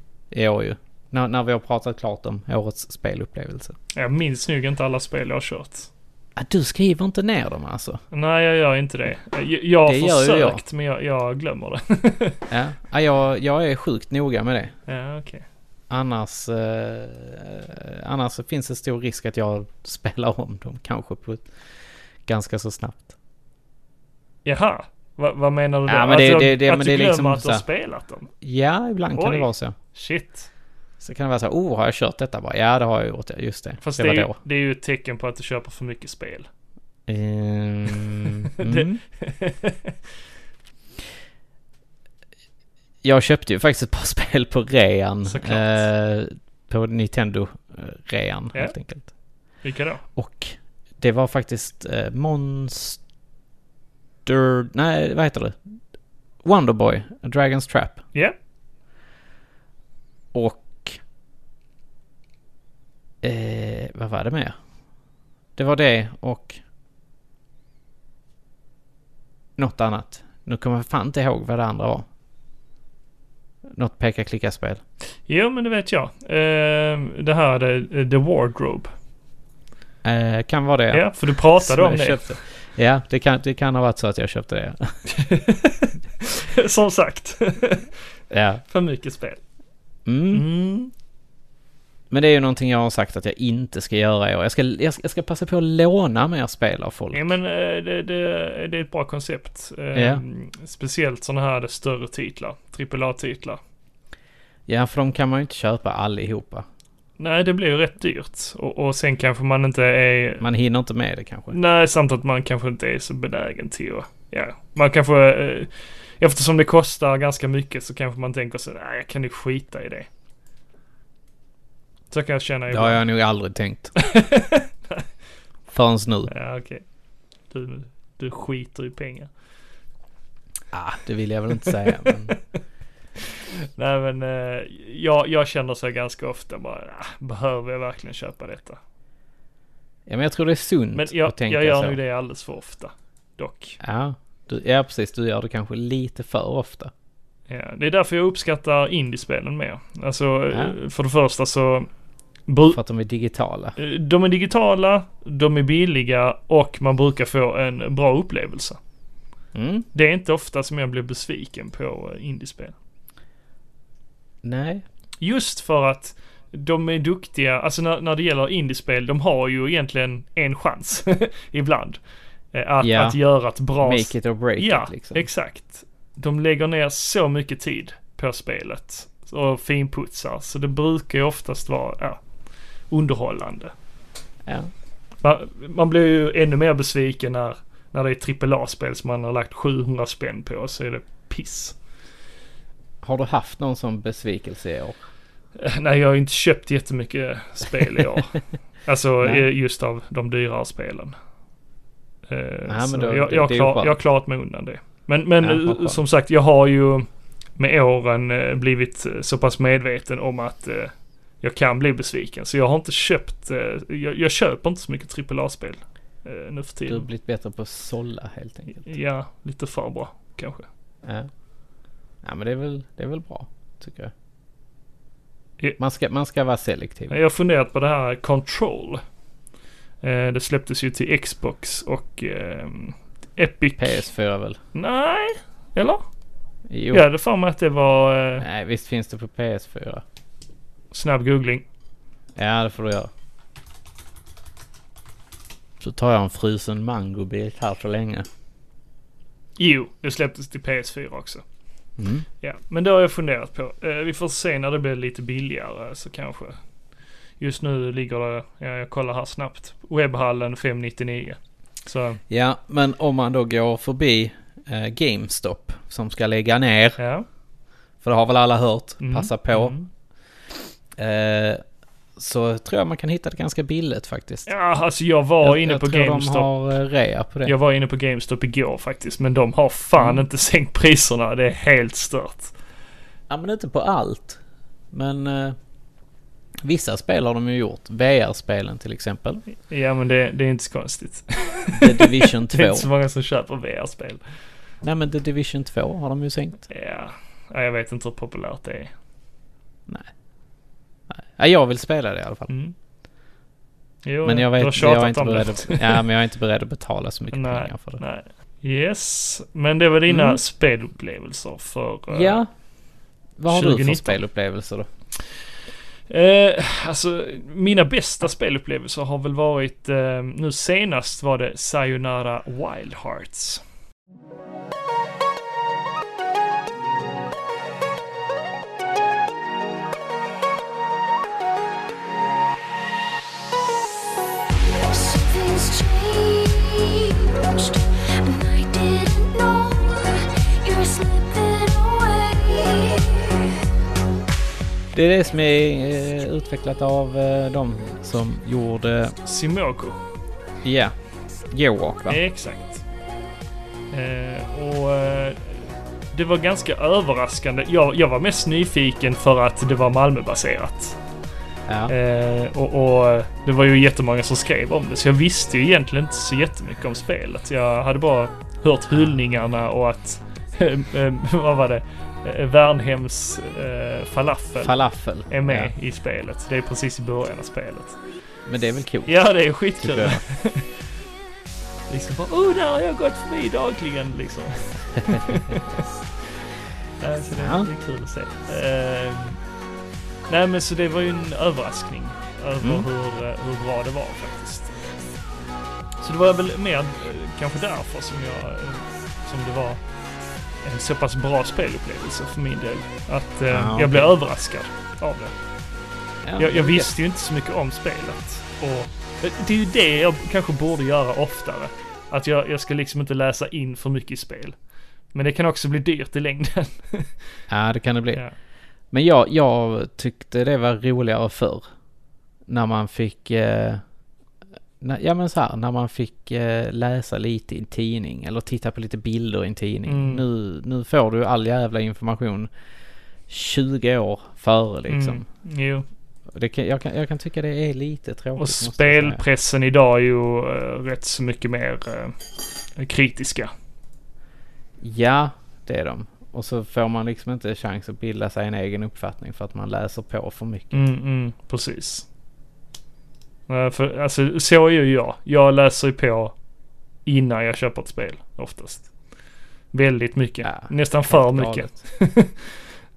i år ju. När, när vi har pratat klart om årets spelupplevelse. Jag minns nog inte alla spel jag har kört. Ah, du skriver inte ner dem alltså? Nej, jag gör inte det. Jag, jag har Det gör ju försökt, jag. men jag, jag glömmer det. Ja, ah, jag, jag är sjukt noga med det. ja, okej. Annars, eh, annars så finns det stor risk att jag spelar om dem kanske på ett, ganska så snabbt. Jaha, Va, vad menar du då? Ja, men att det- jag, det- det- att du men det är glömmer liksom att du har så här- spelat dem? Ja, ibland kan det Oj. vara så. Shit. Så kan det vara så här, oh, har jag kört detta bara? Ja, det har jag gjort, ja, just det. Fast det, det, var är, ju, då. det är ju ett tecken på att du köper för mycket spel. Ehm, Det- mm. Jag köpte ju faktiskt ett par spel på rean. Såklart. Eh, på Nintendo-rean Ja. helt enkelt. Vilka då? Och det var faktiskt eh, Monster... Nej, vad heter det? Wonderboy, A Dragon's Trap. Ja. Och... Eh, vad var det mer? Det var det och... Något annat. Nu kommer jag fan inte ihåg vad det andra var. Något peka-klicka-spel. Jo, men det vet jag. Ehm, det här, The, the Wardrobe. Eh, kan vara det. Ja. för du pratade Som om jag det. köpte. Ja, det kan, det kan ha varit så att jag köpte det. Som sagt, ja. för mycket spel. Mm. Mm. Men det är ju någonting jag har sagt att jag inte ska göra i år. Jag ska, jag ska, jag ska passa på att låna mer spel av folk. Ja, men eh, det, det, det är ett bra koncept. Ehm, Ja. Speciellt sådana här större titlar. AAA-titlar. Ja, för de kan man ju inte köpa allihopa. Nej, det blir ju rätt dyrt. Och, och sen kanske man inte är... Man hinner inte med det kanske. Nej, samt att man kanske inte är så benägen till att... Ja, man kanske... Eh, eftersom det kostar ganska mycket så kanske man tänker så nej, jag kan ju skita i det. Så kan jag känna Det har ibland. jag nog aldrig tänkt. Förrän nu. Ja, okej. Du, du skiter i pengar. Ah, det vill jag väl inte säga. Men... Nej, men eh, jag, jag känner så ganska ofta bara, ah, behöver jag verkligen köpa detta? Ja, men jag tror det är sunt Men jag, att Mm, tänka jag gör så. nog det alldeles för ofta. Dock. Ja, du, ja, precis. Du gör det kanske lite för ofta. Ja, det är därför jag uppskattar indiespelen mer. Alltså, Ja. för det första så... Bru- För att de är digitala. eh, de är digitala, de är billiga och man brukar få en bra upplevelse. Mm. Det är inte ofta som jag blir besviken på eh, indiespel. Nej. Just för att de är duktiga, alltså när, när det gäller indiespel, de har ju egentligen en chans ibland. eh, Att, Ja. att göra ett bra... Make it or break ja, it liksom. exakt. De lägger ner så mycket tid på spelet och finputsar, så det brukar ju oftast vara ja, underhållande. Ja. Man, man blir ju ännu mer besviken när, när det är AAA-spel som man har lagt 700 spänn på, så är det piss. Har du haft någon sån besvikelse i år? Eh, Nej, jag har ju inte köpt jättemycket spel i år. alltså Nej. eh, just av de dyrare spelen. Eh, men så då- jag, det- jag, det är ju klar, skönt. jag har klarat mig undan det. Men, men Ja, vad eh, skönt. som sagt, jag har ju med åren eh, blivit eh, så pass medveten om att eh, jag kan bli besviken. Så jag har inte köpt, eh, jag, jag köper inte så mycket AAA-spel eh, nu för Du har tiden. blivit bättre på att sålla helt enkelt. Ja, lite för bra kanske. Ja. ja men det är väl, det är väl bra, tycker jag. Ja. Man ska, man ska vara selektiv. Jag har funderat på det här Control. Eh, Eh, det släpptes ju till Xbox och ehm, Epic. PS4 väl? Nej, eller? Jo. Jag hade för mig att det var eh, Nej, visst finns det på PS4? snabb googling. Ja, det får du göra. Så tar jag en frusen mangobit här så länge. Jo, det släpptes till PS4 också. Mm. Ja, men det har jag funderat på. Eh, vi får se när det blir lite billigare så kanske. Just nu ligger det, ja, jag kollar här snabbt, webbhallen 599. Så Ja, men om man då går förbi eh, GameStop som ska lägga ner. ja. För det har väl alla hört. Mm, Passa på. mm. Eh, så tror jag man kan hitta det ganska billigt faktiskt. Ja, alltså jag var inne på tror GameStop. de har eh, rea på det. Jag var inne på GameStop igår faktiskt, men de har fan Mm. inte sänkt priserna. Det är helt stört. Ja, men inte på allt. Men eh, vissa spel har de ju gjort. VR-spelen till exempel. Ja, men det, det är inte så konstigt. The Division Det är 2. inte så många som köper VR-spel. Nej, men The Division 2 har de ju sänkt. Ja. ja, jag vet inte hur populärt det är. Ja, jag vill spela det i alla fall. Mm. Jo, Men jag du vet har inte, jag är tjatat inte om beredd det. att, ja, men jag är inte beredd att betala så mycket Nej, pengar för det. Nej. Yes, men det var dina Mm. spelupplevelser för... eh, Ja. Vad har du för 2019? spelupplevelser då? Eh, alltså, mina bästa spelupplevelser har väl varit... Eh, nu senast var det Sayonara Wild Hearts. Something's changed, and I didn't know you were slipping away. Det är det som är eh, utvecklat av eh, de som gjorde, Simoku. ja, Geowalk va? Exakt. Eh, och eh, det var ganska överraskande. Jag, jag var mest nyfiken för att det var Malmöbaserat. Ja. Eh, och, och eh, det var ju jättemånga som skrev om det, så jag visste ju egentligen inte så jättemycket om spelet. Jag hade bara hört hyllningarna och att, eh, eh, vad var det, eh, Värnhems eh, falafel Falafel. är med Ja. i spelet. Det är precis i början av spelet. Men det är väl kul? Ja, det är tycker skitkul. jag. Liksom bara, oh, där har jag gått förbi dagligen liksom. Nej, så det, Ja. det är kul att se. Eh, nej, men så det var ju en överraskning över Mm. hur, eh, hur bra det var faktiskt. Så det var väl mer eh, kanske därför som jag, eh, som det var en så pass bra spelupplevelse för min del. Att eh, Ja, okej. jag blev överraskad av det. Ja, Jag, jag det- visste ju inte så mycket om spelet. Och det är ju det jag kanske borde göra oftare. Att jag, jag ska liksom inte läsa in för mycket i spel. Men det kan också bli dyrt i längden. Ja, det kan det bli. Ja. Men jag, jag tyckte det var roligare förr. När man fick... Eh, när, ja men så här, när man fick eh, läsa lite i en tidning eller titta på lite bilder i en tidning. Mm. Nu, nu får du all jävla information 20 år före liksom. Mm. Jo. Det kan, jag, kan, jag kan tycka det är lite tråkigt. Och måste jag säga. spelpressen idag är ju eh, rätt så mycket mer eh, kritiska. Ja, det är de. Och så får man liksom inte chans att bilda sig en egen uppfattning för att man läser på för mycket. Mm, mm, precis. Eh, för, alltså, så är ju jag. Jag läser ju på innan jag köper ett spel oftast. Väldigt mycket. Ja, Nästan för Helt mycket. galet.